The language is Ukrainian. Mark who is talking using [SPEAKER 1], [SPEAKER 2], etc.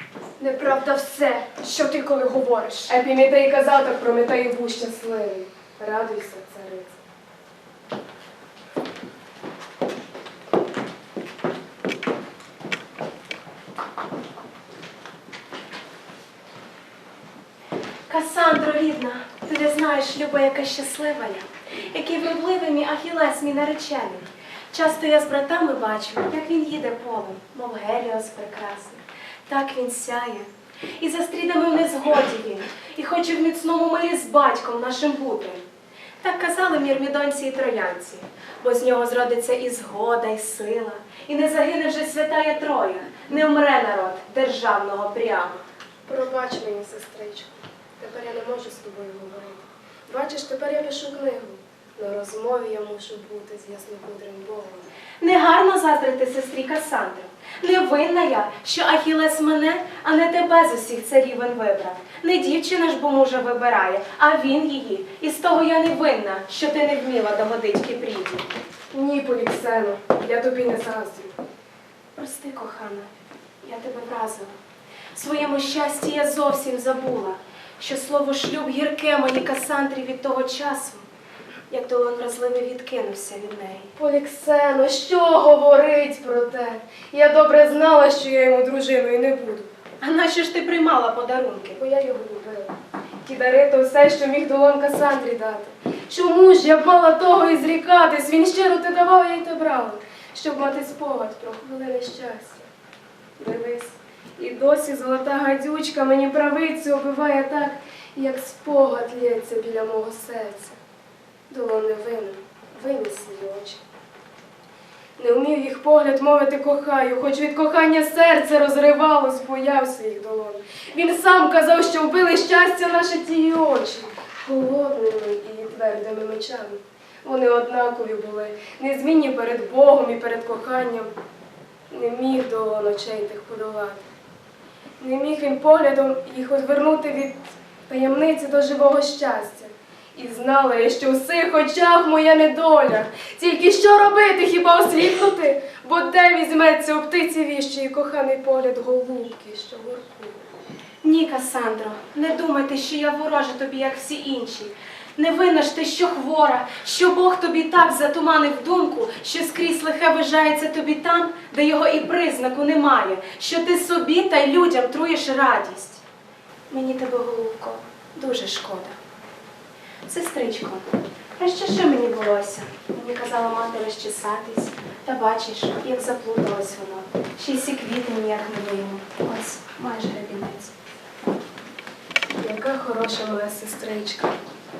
[SPEAKER 1] Неправда все, що ти коли говориш.
[SPEAKER 2] Епімітей казав так про Метей був щасливий. Радуйся, цариця.
[SPEAKER 3] Касандро, рідна, ти не знаєш, люба, яка щаслива я, який вродливий мій Ахілес, мій наречений. Часто я з братами бачу, як він їде полем, мов Геліос прекрасний. Так він сяє. І за стрідами в незгоді він, і хоче в міцному мирі з батьком нашим бути. Так казали мірмідонці і троянці, бо з нього зродиться і згода, і сила, і не загине вже святая Троя, не вмре народ державного прямо.
[SPEAKER 2] Пробач мені, сестричко. Тепер я не можу з тобою говорити. Бачиш, тепер я пишу книгу. На розмові я мушу бути з яснокудрим Богом.
[SPEAKER 3] Негарно заздрити сестрі Касандри. Не винна я, що Ахілес мене, а не тебе з усіх царівен вибрав. Не дівчина ж бо мужа вибирає, а він її. І з того я не винна, що ти не вміла догодить Кіпріді.
[SPEAKER 2] Ні, Поліксено, я тобі не заздрю.
[SPEAKER 3] Прости, кохана, я тебе вразила. Своєму щасті я зовсім забула, що слово шлюб гірке моїй Касандрі від того часу, як долон вразливий відкинувся від неї.
[SPEAKER 2] Поліксено, що говорить про те? Я добре знала, що я йому дружиною не буду,
[SPEAKER 3] А нащо ж ти приймала подарунки?
[SPEAKER 2] бо я його любила. Ті дари то все, що міг долон Касандрі дати. Чому ж я б мала того і зрікатись? Він щиро те давав, я й те брала, щоб мати спогад про хвилини щастя. Дивись, і досі золота гадючка мені правицю обиває так, як спогад лється біля мого серця. Долон не винен, виніс її очі. Не вмів їх погляд мовити кохаю, хоч від кохання серце розривалось, боявся їх долон. Він сам казав, що вбили щастя наше ті очі, холодними і твердими мечами. Вони однакові були, незмінні перед Богом і перед коханням. Не міг долон очей тих подолати. Не міг він поглядом їх одвернути від таємниці до живого щастя. І знала я, що в цих очах моя недоля. Тільки що робити, хіба осліпнути? Бо де візьметься у птиці віщий коханий погляд голубки, що воркує.
[SPEAKER 3] Ні, Касандро, не думайте, що я ворожа тобі, як всі інші. Не винна ж ти, що хвора, що Бог тобі так затуманив думку, що скрізь лихе вижається тобі там, де його і признаку немає, що ти собі та й людям труєш радість. Мені тебе, голубко, дуже шкода. Сестричко, розчеши мені волосся. Мені казала мати розчесатись. Та бачиш, як заплуталось воно. Ще й сі квіти ніяк не вийму. Ось, маєш гребінець.
[SPEAKER 2] Яка хороша моя сестричка.